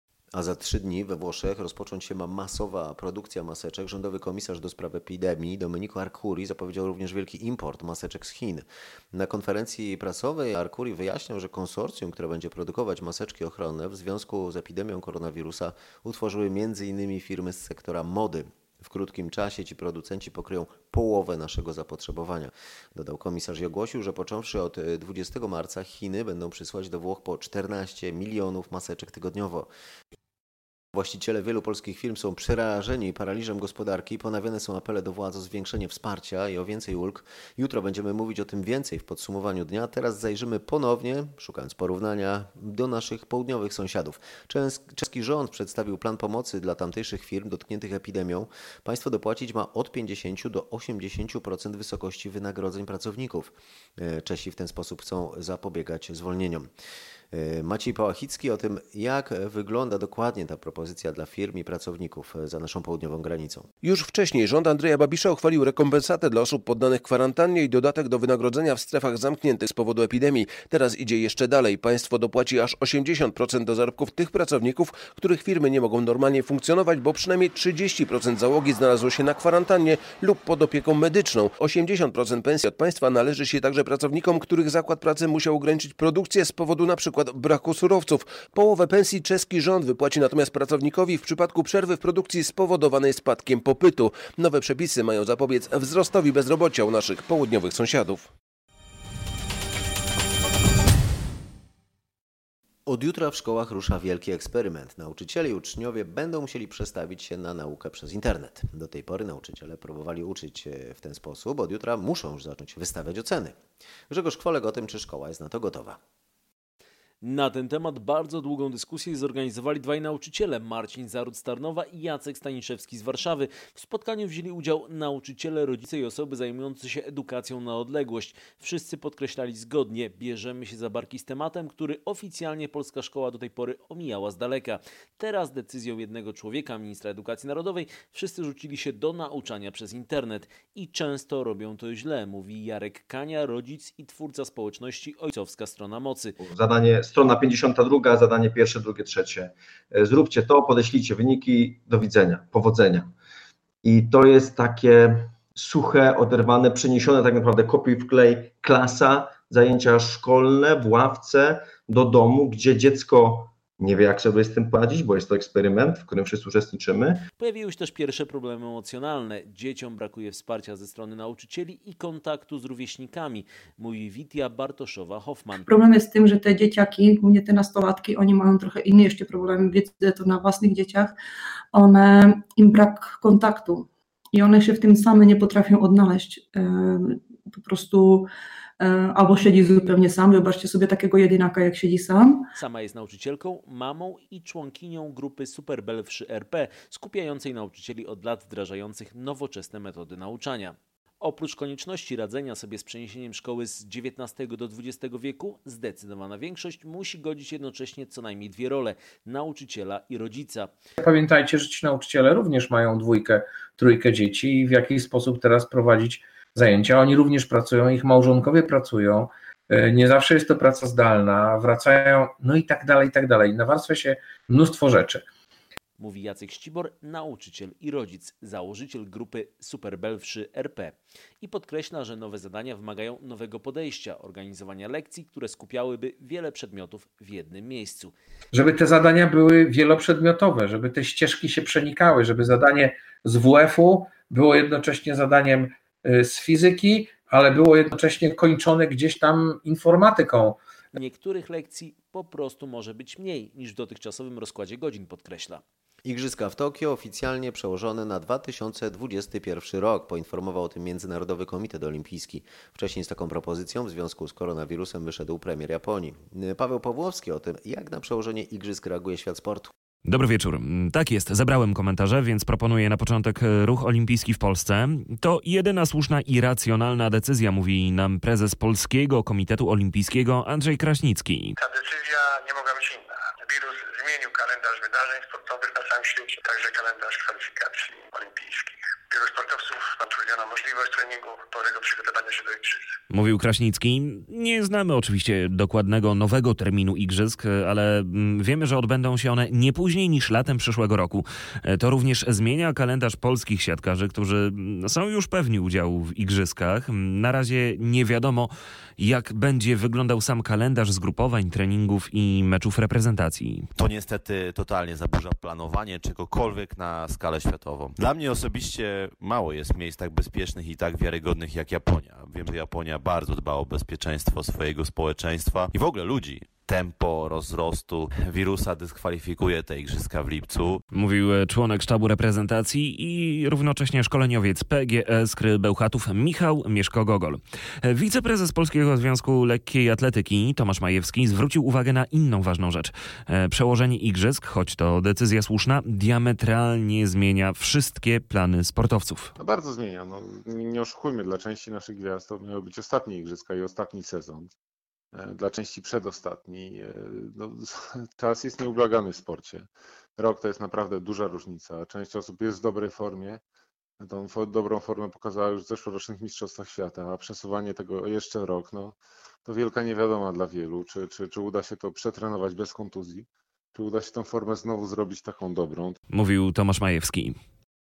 A za trzy dni we Włoszech rozpocząć się ma masowa produkcja maseczek. Rządowy komisarz do spraw epidemii Domenico Arcuri zapowiedział również wielki import maseczek z Chin. Na konferencji prasowej Arcuri wyjaśniał, że konsorcjum, które będzie produkować maseczki ochronne w związku z epidemią koronawirusa utworzyły m.in. firmy z sektora mody. W krótkim czasie ci producenci pokryją połowę naszego zapotrzebowania. Dodał komisarz i ogłosił, że począwszy od 20 marca Chiny będą przysłać do Włoch po 14 milionów maseczek tygodniowo. Właściciele wielu polskich firm są przerażeni paraliżem gospodarki. Ponawiane są apele do władz o zwiększenie wsparcia i o więcej ulg. Jutro będziemy mówić o tym więcej w podsumowaniu dnia. Teraz zajrzymy ponownie, szukając porównania, do naszych południowych sąsiadów. Czeski rząd przedstawił plan pomocy dla tamtejszych firm dotkniętych epidemią. Państwo dopłacić ma od 50 do 80% wysokości wynagrodzeń pracowników. Czesi w ten sposób chcą zapobiegać zwolnieniom. Maciej Pałachicki o tym, jak wygląda dokładnie ta propozycja dla firm i pracowników za naszą południową granicą. Już wcześniej rząd Andrzeja Babisza uchwalił rekompensatę dla osób poddanych kwarantannie i dodatek do wynagrodzenia w strefach zamkniętych z powodu epidemii. Teraz idzie jeszcze dalej. Państwo dopłaci aż 80% do zarobków tych pracowników, których firmy nie mogą normalnie funkcjonować, bo przynajmniej 30% załogi znalazło się na kwarantannie lub pod opieką medyczną. 80% pensji od państwa należy się także pracownikom, których zakład pracy musiał ograniczyć produkcję z powodu na przykład braku surowców. Połowę pensji czeski rząd wypłaci natomiast pracownikowi w przypadku przerwy w produkcji spowodowanej spadkiem popytu. Nowe przepisy mają zapobiec wzrostowi bezrobocia u naszych południowych sąsiadów. Od jutra w szkołach rusza wielki eksperyment. Nauczyciele i uczniowie będą musieli przestawić się na naukę przez internet. Do tej pory nauczyciele próbowali uczyć w ten sposób. Od jutra muszą już zacząć wystawiać oceny. Grzegorz Kwolek o tym, czy szkoła jest na to gotowa. Na ten temat bardzo długą dyskusję zorganizowali dwaj nauczyciele, Marcin Zarud z Tarnowa i Jacek Staniszewski z Warszawy. W spotkaniu wzięli udział nauczyciele, rodzice i osoby zajmujące się edukacją na odległość. Wszyscy podkreślali zgodnie, bierzemy się za barki z tematem, który oficjalnie polska szkoła do tej pory omijała z daleka. Teraz decyzją jednego człowieka, ministra edukacji narodowej, wszyscy rzucili się do nauczania przez internet i często robią to źle, mówi Jarek Kania, rodzic i twórca społeczności Ojcowska Strona Mocy. Zadanie strona 52, zadanie pierwsze, drugie, trzecie. Zróbcie to, podeślijcie wyniki, do widzenia, powodzenia. I to jest takie suche, oderwane, przeniesione tak naprawdę kopiuj w klej klasa, zajęcia szkolne w ławce do domu, gdzie dziecko nie wie, jak sobie z tym poradzić, bo jest to eksperyment, w którym wszyscy uczestniczymy. Pojawiły się też pierwsze problemy emocjonalne. Dzieciom brakuje wsparcia ze strony nauczycieli i kontaktu z rówieśnikami, mówi Witia Bartoszowa-Hoffman. Problem jest w tym, że te dzieciaki, głównie te nastolatki, oni mają trochę inne jeszcze problemy. Widzę to na własnych dzieciach. One, im brak kontaktu i one się w tym same nie potrafią odnaleźć. Po prostu albo siedzi zupełnie sam. Wyobraźcie sobie takiego jedynaka, jak siedzi sam. Sama jest nauczycielką, mamą i członkinią grupy Superbel 3RP, skupiającej nauczycieli od lat wdrażających nowoczesne metody nauczania. Oprócz konieczności radzenia sobie z przeniesieniem szkoły z XIX do XX wieku, zdecydowana większość musi godzić jednocześnie co najmniej dwie role nauczyciela i rodzica. Pamiętajcie, że ci nauczyciele również mają dwójkę, trójkę dzieci i w jaki sposób teraz prowadzić zajęcia. Oni również pracują, ich małżonkowie pracują. Nie zawsze jest to praca zdalna, wracają, no i tak dalej, i tak dalej. Nawarstwia się mnóstwo rzeczy. mówi Jacek Ścibor, nauczyciel i rodzic, założyciel grupy Superbelwszy RP. I podkreśla, że nowe zadania wymagają nowego podejścia, organizowania lekcji, które skupiałyby wiele przedmiotów w jednym miejscu. Żeby te zadania były wieloprzedmiotowe, żeby te ścieżki się przenikały, żeby zadanie z WF-u było jednocześnie zadaniem z fizyki, ale było jednocześnie kończone gdzieś tam informatyką. Niektórych lekcji po prostu może być mniej niż w dotychczasowym rozkładzie godzin, podkreśla. Igrzyska w Tokio oficjalnie przełożone na 2021 rok, poinformował o tym Międzynarodowy Komitet Olimpijski. Wcześniej z taką propozycją w związku z koronawirusem wyszedł premier Japonii. Paweł Pawłowski o tym, jak na przełożenie igrzysk reaguje świat sportu. Dobry wieczór. Tak jest, zebrałem komentarze, więc proponuję na początek e, ruch olimpijski w Polsce. To jedyna słuszna i racjonalna decyzja, mówi nam prezes Polskiego Komitetu Olimpijskiego Andrzej Kraśnicki. Ta decyzja nie mogła być inna. Wirus zmienił kalendarz wydarzeń sportowych na całym świecie, także kalendarz kwalifikacji olimpijskich. Wielu sportowców utrudniono możliwość treningu, pełnego przygotowania się do igrzysk. Mówił Kraśnicki. Nie znamy oczywiście dokładnego nowego terminu igrzysk, ale mm, wiemy, że odbędą się one nie później niż latem przyszłego roku. E, To również zmienia kalendarz polskich siatkarzy, którzy mm, są już pewni udziału w igrzyskach. Mm, Na razie nie wiadomo, jak będzie wyglądał sam kalendarz zgrupowań, treningów i meczów reprezentacji. To niestety totalnie zaburza planowanie czegokolwiek na skalę światową. Dla mnie osobiście mało jest miejsc tak bezpiecznych i tak wiarygodnych jak Japonia. Wiem, że Japonia bardzo dba o bezpieczeństwo swojego społeczeństwa i w ogóle ludzi. Tempo rozrostu wirusa dyskwalifikuje te igrzyska w lipcu. Mówił e, członek sztabu reprezentacji i równocześnie szkoleniowiec PGS Kry Bełchatów Michał Mieszko-Gogol. E, Wiceprezes Polskiego Związku Lekkiej Atletyki Tomasz Majewski zwrócił uwagę na inną ważną rzecz. E, Przełożenie igrzysk, choć to decyzja słuszna, diametralnie zmienia wszystkie plany sportowców. No bardzo zmienia. No, nie nie oszukujmy, dla części naszych gwiazd to miały być ostatnie igrzyska i ostatni sezon. E, Dla części przedostatni. E, No, czas jest nieubłagany w sporcie. Rok to jest naprawdę duża różnica. Część osób jest w dobrej formie. Tą dobrą formę pokazała już w zeszłorocznych Mistrzostwach Świata, a przesuwanie tego jeszcze rok, no, to wielka niewiadoma dla wielu. Czy, czy, czy uda się to przetrenować bez kontuzji? Czy uda się tę formę znowu zrobić taką dobrą? Mówił Tomasz Majewski.